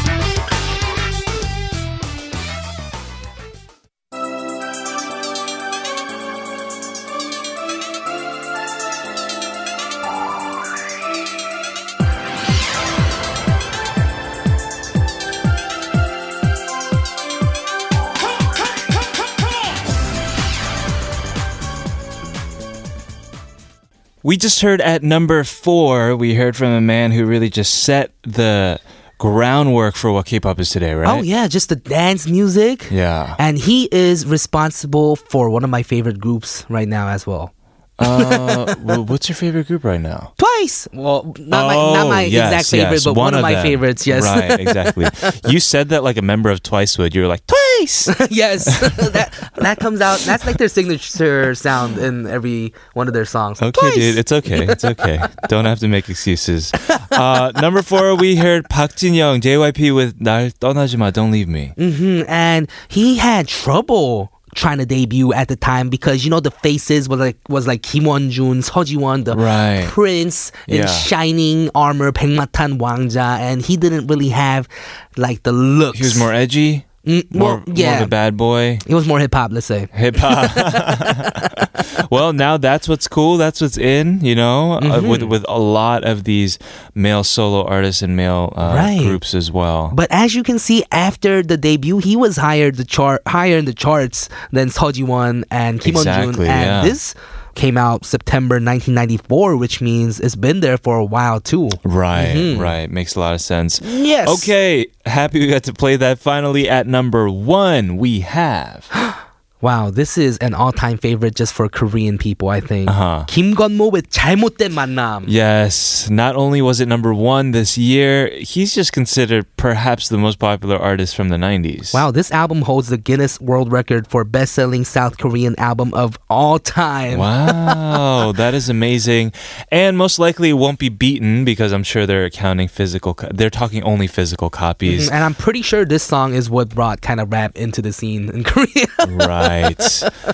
We just heard at number four, we heard from a man who really just set the groundwork for what K pop is today, right? Oh yeah, just the dance music. Yeah. And he is responsible for one of my favorite groups right now as well. Uh, well, what's your favorite group right now? Twice. Well, not my not Oh, my yes, exact favorite, yes, but one, of, my them. favorites. Yes. Right, exactly. you said that like a member of Twice would. You were like, Twice! yes. that that comes out. That's like their signature sound in every one of their songs. Okay, Twice. dude, it's okay. It's okay. Don't have to make excuses. Uh, number four, we heard Park Jin Young, JYP with 날 떠나지 마, don't leave me. Mhm, and he had trouble trying to debut at the time because you know the faces was like was like Kim Won Jun, Seo Ji Won, the Right. prince in Yeah. shining armor, 백마탄 왕자, and he didn't really have like the looks. He was more edgy, Mm, well, more, yeah. more of a bad boy, He was more hip hop, let's say. hip hop. well, now that's what's cool. That's what's in, you know, uh, with, with a lot of these male solo artists and male uh, Right. groups as well. But as you can see, after the debut, he was higher the chart higher in the charts than Seo Ji Won and Kim Won Jun, Exactly, and yeah. this came out September 1994, which means it's been there for a while too. Right, right. Makes a lot of sense. Mm-hmm. Yes. Okay, happy we got to play that finally. At number one, we have. Wow, this is an all-time favorite just for Korean people, I think. Uh-huh. Kim Gunmo with 잘못된 만남. Yes, not only was it number one this year, he's just considered perhaps the most popular artist from the 90s. Wow, this album holds the Guinness World Record for best-selling South Korean album of all time. Wow, that is amazing. And most likely it won't be beaten because I'm sure they're counting physical, co- they're talking only physical copies. And I'm pretty sure this song is what brought kind of rap into the scene in Korea. right.